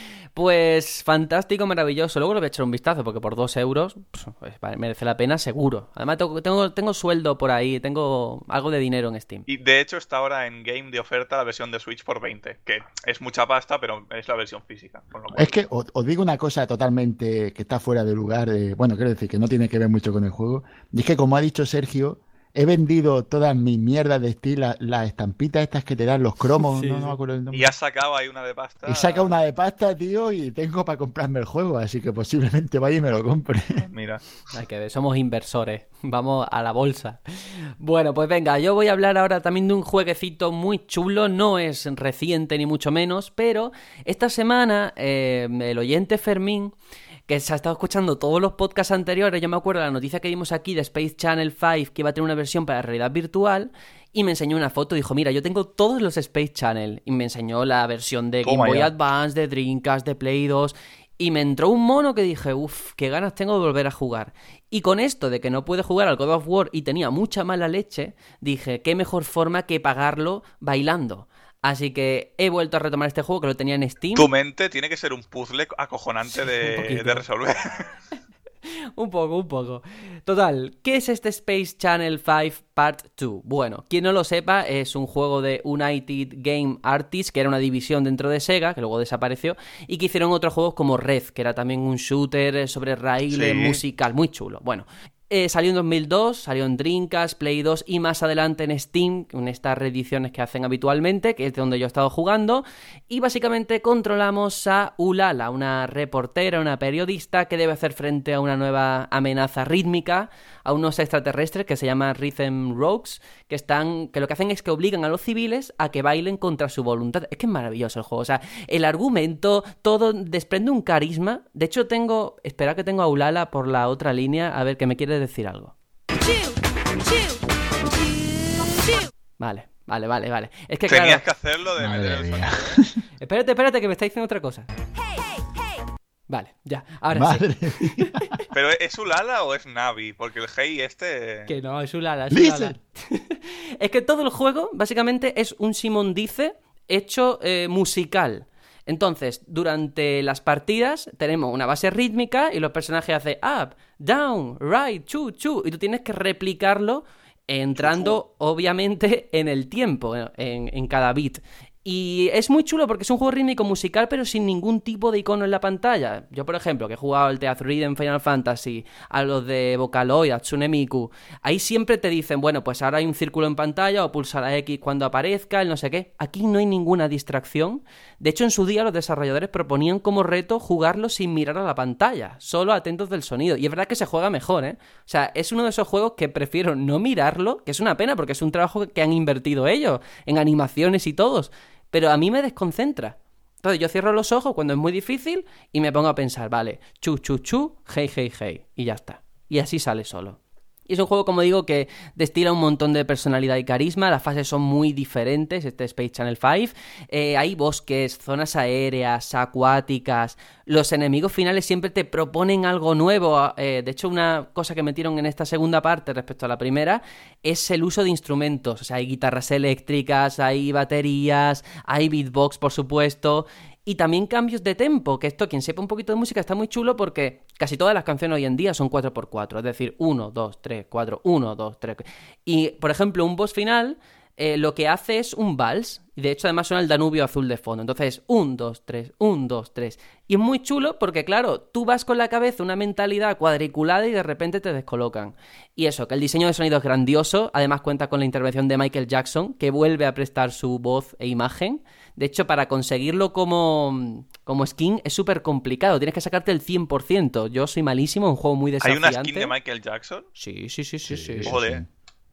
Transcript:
Pues fantástico, maravilloso. Luego le voy a echar un vistazo porque por dos euros pues, vale, merece la pena seguro. Además tengo, tengo, tengo sueldo por ahí, tengo algo de dinero en Steam. Y de hecho está ahora en game de oferta la versión de Switch por 20, que es mucha pasta, pero es la versión física. con lo cual- Es que os, os digo una cosa totalmente que está fuera de lugar. eh, bueno, quiero decir que no tiene que ver mucho con el juego. Y es que, como ha dicho Sergio, he vendido todas mis mierdas de Steam, la- las estampitas estas que te dan los cromos, Sí, no, me acuerdo el nombre. Y has sacado ahí una de pasta. Y saca una de pasta, tío, y tengo para comprarme el juego, así que posiblemente vaya y me lo compre. Mira. Hay que ver, somos inversores. Vamos a la bolsa. Bueno, pues venga, yo voy a hablar ahora también de un jueguecito muy chulo. No es reciente ni mucho menos, pero esta semana eh, el oyente Fermín que se ha estado escuchando todos los podcasts anteriores, yo me acuerdo de la noticia que dimos aquí de Space Channel 5 que iba a tener una versión para realidad virtual y me enseñó una foto, dijo, mira, yo tengo todos los Space Channel y me enseñó la versión de Game Boy. Advance, de Dreamcast, de Play 2 y me entró un mono que dije, uff, qué ganas tengo de volver a jugar. Y con esto de que no puede jugar al God of War y tenía mucha mala leche, dije, qué mejor forma que pagarlo bailando. Así que he vuelto a retomar este juego que lo tenía en Steam. Tu mente tiene que ser un puzzle acojonante un de, poquito. de resolver. Un poco, un poco. Total, ¿qué es este Space Channel 5 Part 2? Bueno, quien no lo sepa, es un juego de United Game Artists, que era una división dentro de Sega, que luego desapareció, y que hicieron otros juegos como Red, que era también un shooter sobre raíles, Sí. musical, muy chulo. Bueno, eh, salió en 2002, salió en Dreamcast, Play 2 y más adelante en Steam, en estas reediciones que hacen habitualmente, que es de donde yo he estado jugando. Y básicamente controlamos a Ulala, una reportera, una periodista que debe hacer frente a una nueva amenaza rítmica, a unos extraterrestres que se llaman Rhythm Rogues, que están, que lo que hacen es que obligan a los civiles a que bailen contra su voluntad. Es que es maravilloso el juego, o sea, el argumento, todo desprende un carisma. De hecho, tengo, espera que tengo a Ulala por la otra línea, a ver que me quiere decir algo. Vale, vale, vale, vale. Es que Tenías claro, que hacerlo de meter el espérate, espérate que me está diciendo otra cosa. Vale, ya, ahora sí. Mía. ¿Pero es Ulala o es Navi? Porque el Hey este... Que no, es Ulala, es. Ulala. es que todo el juego, básicamente, es un Simón Dice hecho eh, musical. Entonces, durante las partidas tenemos una base rítmica y los personajes hacen up, down, right, chu, chu, y tú tienes que replicarlo entrando, obviamente, en el tiempo, en, en cada bit. Y es muy chulo porque es un juego rítmico musical, pero sin ningún tipo de icono en la pantalla. Yo, por ejemplo, que he jugado al Teatro en Final Fantasy, a los de Vocaloid, a Tsune Miku, ahí siempre te dicen, bueno, pues ahora hay un círculo en pantalla o pulsar a X cuando aparezca, el no sé qué. Aquí no hay ninguna distracción. De hecho, en su día los desarrolladores proponían como reto jugarlo sin mirar a la pantalla, solo atentos del sonido. Y es verdad que se juega mejor, ¿eh? O sea, es uno de esos juegos que prefiero no mirarlo, que es una pena porque es un trabajo que han invertido ellos, en animaciones y todos pero a mí me desconcentra. Entonces yo cierro los ojos cuando es muy difícil y me pongo a pensar, vale, chu, chu, chu, hey, hey, hey, y ya está. Y así sale solo. Y es un juego, como digo, que destila un montón de personalidad y carisma. Las fases son muy diferentes, este Space Channel 5. Eh, hay bosques, zonas aéreas, acuáticas. Los enemigos finales siempre te proponen algo nuevo. Eh, de hecho, una cosa que metieron en esta segunda parte respecto a la primera es el uso de instrumentos. O sea, hay guitarras eléctricas, hay baterías, hay beatbox, por supuesto. Y también cambios de tempo, que esto, quien sepa un poquito de música, está muy chulo porque casi todas las canciones hoy en día son 4x4, es decir, 1, 2, 3, 4, 1, 2, 3. Y, por ejemplo, un boss final eh, lo que hace es un vals, y de hecho además suena el Danubio azul de fondo. Entonces, 1, 2, 3, 1, 2, 3. Y es muy chulo porque, claro, tú vas con la cabeza una mentalidad cuadriculada y de repente te descolocan. Y eso, que el diseño de sonido es grandioso, además cuenta con la intervención de Michael Jackson, que vuelve a prestar su voz e imagen. De hecho, para conseguirlo como, como skin es súper complicado. Tienes que sacarte el 100%. Yo soy malísimo, un juego muy ¿Hay desafiante. una skin de Michael Jackson? Sí, sí, sí, sí. sí. Joder.